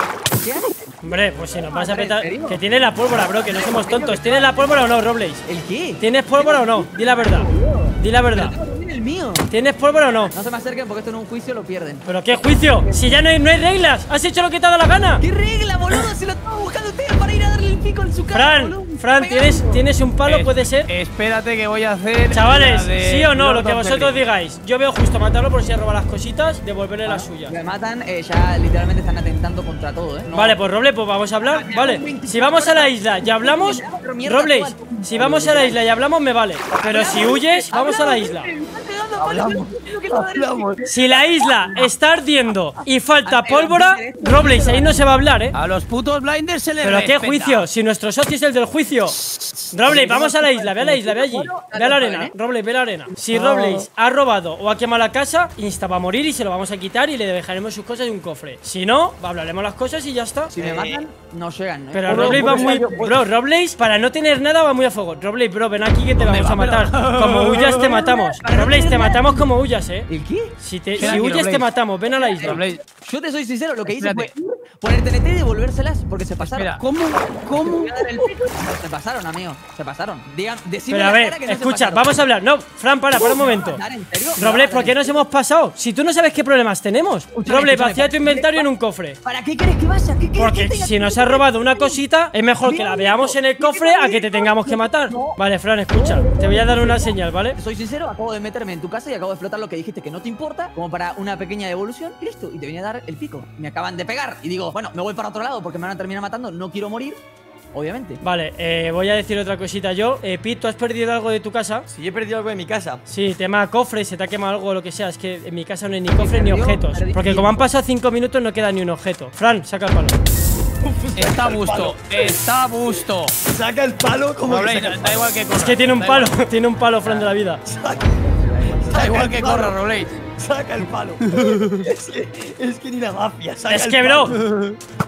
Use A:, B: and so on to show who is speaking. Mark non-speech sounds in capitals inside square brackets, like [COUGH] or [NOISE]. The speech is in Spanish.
A: Hombre, pues si nos vas a
B: ¿en
A: petar. Que tiene la pólvora, bro, que no somos tontos. ¿Tienes la pólvora o no, Robles?
B: ¿El qué?
A: ¿Tienes pólvora o no? Di la verdad. Di la verdad.
B: el mío.
A: ¿Tienes pólvora o no?
B: No se me acerquen porque esto en un juicio lo pierden.
A: ¿Pero qué juicio? Si ya no hay, no hay reglas. ¿Has hecho lo que te ha dado la gana?
B: ¿Qué regla, boludo? Si lo estaba buscando ustedes para ir a darle el pico en su cara,
A: Fran,
B: boludo.
A: Fran, ¿tienes. ¿tienes un palo?
C: Es-
A: ¿Puede ser?
C: Espérate que voy a hacer.
A: Chavales, sí o no, lo que vosotros digáis. Yo veo justo matarlo por si ha robado las cositas, devolverle las
B: Si
A: suyas.
B: me matan, eh, ya literalmente están atentando contra todo, ¿eh? No.
A: Vale, pues Roble, pues vamos a hablar. Vale, si vamos a la isla y hablamos, Robles, si vamos a la isla y hablamos, me vale. Pero si huyes, vamos a la isla.
B: Hablamos.
C: Hablamos.
A: Si la isla está ardiendo y falta pólvora, Robles, ahí no se va a hablar, ¿eh?
C: A los putos blinders se les
A: Pero qué juicio, si nuestro socio es el del juicio. Robles, vamos a la isla, ve a la isla, ve allí. Ve a la arena, Robles, ve a la arena. Si Robles ha robado o ha quemado la casa, insta va a morir y se lo vamos a quitar y le dejaremos sus cosas en un cofre. Si no, hablaremos las cosas y ya está.
B: Si me matan, no llegan, ¿eh?
A: Pero Robles va
D: pues,
A: muy. Bro, Robles, para no tener nada, va muy a fuego. Robles, bro, ven aquí que te
C: ¿Dónde
A: vamos a matar. Como [LAUGHS] huyas, te matamos. Robles, te matamos como huyas, eh.
B: ¿El qué?
A: Si, te, si huyes, te matamos. Ven a la isla.
C: Robles,
B: Yo te soy sincero, lo que hice fue ir, poner TNT y devolvérselas porque se pasaron.
C: ¿cómo? ¿Cómo?
B: El. Se pasaron, amigo. Se pasaron. Digan, decime
A: Pero a ver,
B: cara que no se
A: escucha, vamos a hablar. No, Fran, para, para un momento.
B: ¿Me van a matar, en serio? ¿Me van a
A: Robles, ¿por qué nos hemos pasado? Si tú no sabes qué problemas tenemos.
B: Escúchame,
A: Robles,
B: escúchame,
A: vacía tu inventario en un cofre.
B: ¿Para qué quieres que vaya? ¿Qué
A: Porque
B: que
A: si nos has robado una cosita, es mejor que la veamos en el cofre a que te tengamos que matar. Vale, Fran, escucha. Te voy a dar una señal, ¿vale?
B: Soy sincero, acabo de meterme en tu casa y acabo de explotar lo que dijiste que no te importa, como para una pequeña devolución y listo. Y te venía a dar el pico. Me acaban de pegar y digo, bueno, me voy para otro lado porque me van a terminar matando. No quiero morir, obviamente.
A: Vale, eh, voy a decir otra cosita yo. Eh, Pete, ¿tú has perdido algo de tu casa?
D: Yo he perdido algo en mi casa.
A: Sí, tema cofre, se te ha quemado algo o lo que sea. Es que en mi casa no hay ni cofres ni objetos. Porque como han pasado cinco minutos, no queda ni un objeto. Fran, saca el palo.
C: Está a gusto. Está a gusto.
D: Saca el palo como que
C: Robles,
D: saca
C: da, igual que corra.
A: Es que tiene un palo, [LAUGHS] tiene un palo, Fran, de la vida.
C: Da igual que corra, Robles.
D: Saca el palo. [LAUGHS] es, que, es que ni la mafia. Saca
A: Es
D: el
A: que,
D: palo.
A: bro,